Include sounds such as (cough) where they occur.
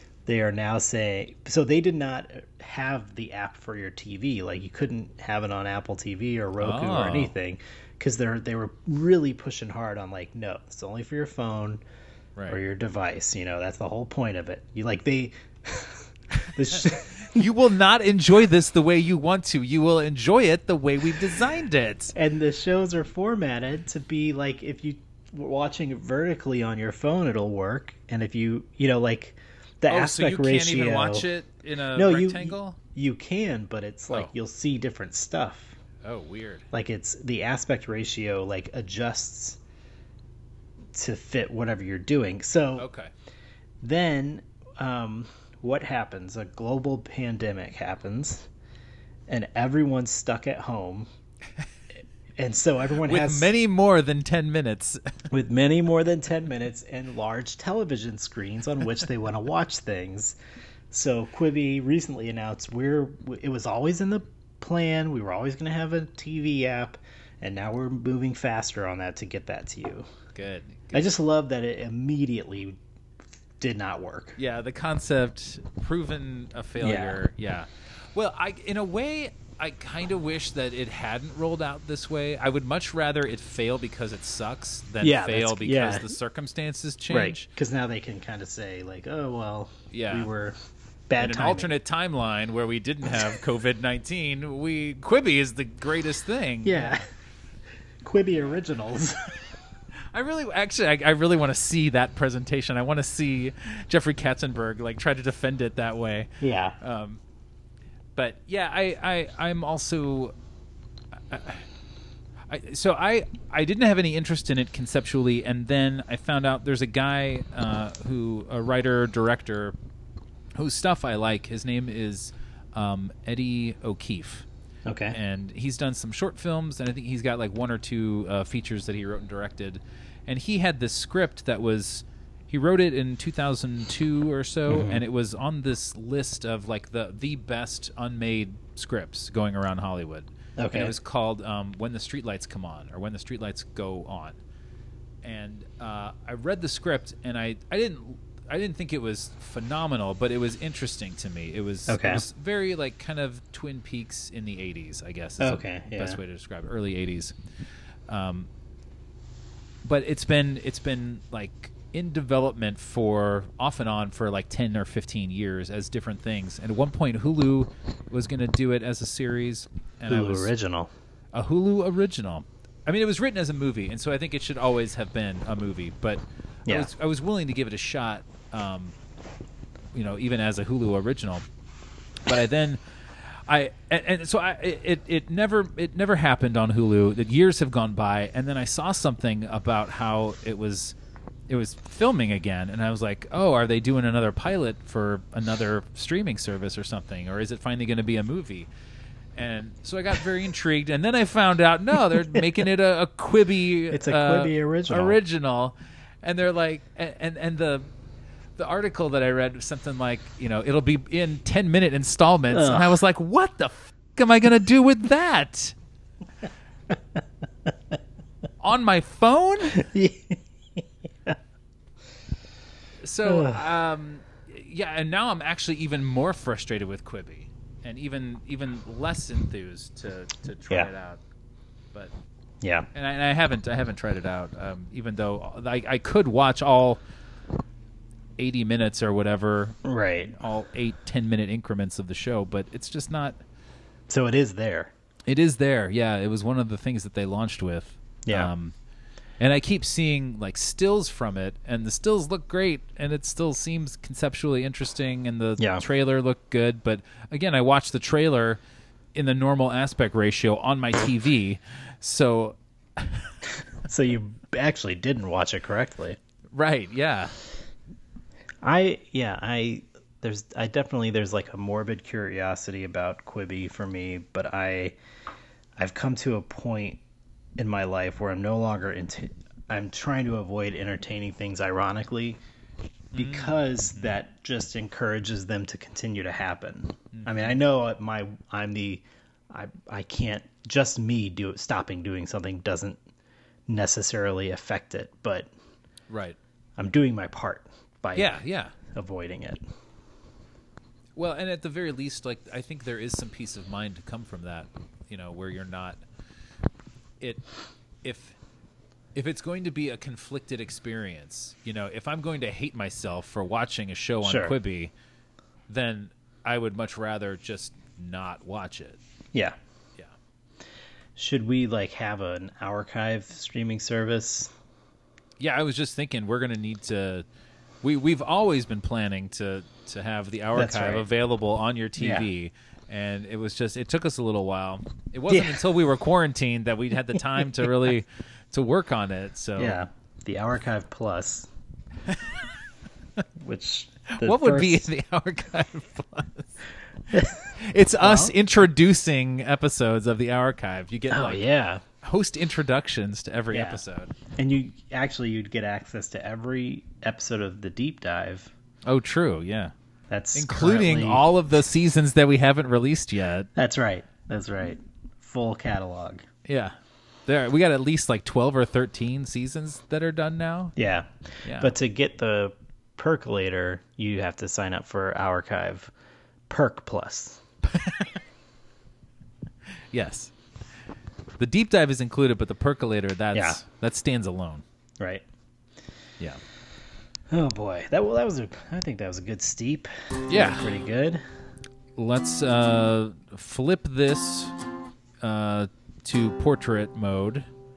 they are now saying so they did not have the app for your TV. Like you couldn't have it on Apple TV or Roku Oh. or anything cuz they're they were really pushing hard on like no, it's only for your phone Right. or your device, you know, that's the whole point of it. You like they (laughs) the (laughs) sh- you will not enjoy this the way you want to. You will enjoy it the way we've designed it. and the shows are formatted to be like if you were watching it vertically on your phone it'll work and if you you know like the Oh, so aspect you ratio can't even watch it in a no rectangle? you you can but it's like Oh. you'll see different stuff Oh, weird. like it's the aspect ratio like adjusts to fit whatever you're doing so Okay. then um, what happens a global pandemic happens and everyone's stuck at (laughs) home and so everyone With has many more than 10 minutes. (laughs) with many more than 10 minutes and large television screens on which they want to watch things. So Quibi recently announced we're it was always in the plan, we were always going to have a TV app and now we're moving faster on that to get that to you. Good. I just love that it immediately did not work. Yeah, the concept proven a failure. Yeah. Well, I in a way I kind of wish that it hadn't rolled out this way. I would much rather it fail because it sucks than Yeah, fail that's- because yeah. the circumstances right? change. Because now they can kind of say like, "Oh well, Yeah. we were bad." In an timing. alternate timeline where we didn't (laughs) have COVID nineteen, we Quibi is the greatest thing. yeah, (laughs) Quibi originals. I really, actually, I, I really want to see that presentation. I want to see Jeffrey Katzenberg like try to defend it that way. yeah, Um, but yeah, I, I I'm also. uh, I, I, so I I didn't have any interest in it conceptually, and then I found out there's a guy uh, who a writer director whose stuff I like. His name is um, Eddie O'Keefe, okay, and he's done some short films, and I think he's got like one or two uh, features that he wrote and directed. And he had this script that was he wrote it in 2002 or so, Mm-hmm. and it was on this list of like the the best unmade scripts going around Hollywood. and Okay. it was called um, "When the Streetlights Come On" or "When the Streetlights Go On." And uh, I read the script, and I I didn't. I didn't think it was phenomenal, but it was interesting to me. It was, Okay. it was very like kind of Twin Peaks in the '80s, I guess. Is the Okay, best yeah. way to describe it. early '80s. Um, but it's been it's been like in development for off and on for like 10 or 15 years as different things and at one point hulu was going to do it as a series and I Hulu was, original. a hulu original i mean it was written as a movie and so i think it should always have been a movie but Yeah. I, was, I was willing to give it a shot um, you know even as a hulu original but I then I and, and so I it it never it never happened on Hulu. The years have gone by, and then I saw something about how it was it was filming again, and I was like, oh, are they doing another pilot for another streaming service or something, or is it finally going to be a movie? And so I got very intrigued, and then I found out no, (laughs) they're making it a, a Quibi. It's a uh, Quibi original. Original, and they're like, and and, and the the article that I read was something like, you know, it'll be in 10 minute installments. Ugh. And I was like, what the f am I going to do with (laughs) that? On my phone? So, um, yeah, and now I'm actually even more frustrated with Quibi and even even less enthused to, to try Yeah. it out. But yeah, and I, and I haven't I haven't tried it out. Um, even though I, I could watch all 80 minutes or whatever right. all eight ten minute increments of the show but it's just not So it is there. it is there yeah it was one of the things that they launched with Um, Yeah. and i keep seeing like stills from it and the stills look great and it still seems conceptually interesting and the Yeah. trailer looked good but again i watched the trailer in the normal aspect ratio on my tv so So you actually didn't watch it correctly. right yeah I yeah, I there's I definitely there's like a morbid curiosity about Quibi for me, but I I've come to a point in my life where I'm no longer into I'm trying to avoid entertaining things ironically because that just encourages them to continue to happen. I mean, I know at my I'm the I I can't just me do stopping doing something doesn't necessarily affect it, but right I'm doing my part by yeah yeah avoiding it. Well, and at the very least, like I think there is some peace of mind to come from that, you know, where you're not it if if it's going to be a conflicted experience, you know, if I'm going to hate myself for watching a show on Sure. Quibi, then I would much rather just not watch it. Yeah. Yeah. Should we like have an archive streaming service? Yeah, I was just thinking we're going to need to we we've always been planning to to have the archive That's right. available on your TV. And it was just it took us a little while. It wasn't Yeah. until we were quarantined that we had the time to (laughs) really to work on it. So Yeah. The (laughs) Archive Plus. Which the what would be (laughs) first- the archive (laughs) plus? it's us introducing episodes of the archive. You get Oh like yeah. host introductions to every Yeah. episode. And you actually you'd get access to every episode of the deep dive. Oh, true. Yeah. That's Including currently- all of the seasons that we haven't released yet. That's right. That's right. Full catalog. Yeah. There we got at least like 12 or 13 seasons that are done now. Yeah. Yeah. But to get the percolator, you have to sign up for Archive Perk Plus. yes. The deep dive is included, but the percolator that's Yeah. that stands alone. right? Yeah. Oh boy, that well, that was a. I think that was a good steep. Yeah. Pretty good. Let's uh, flip this uh, to portrait mode,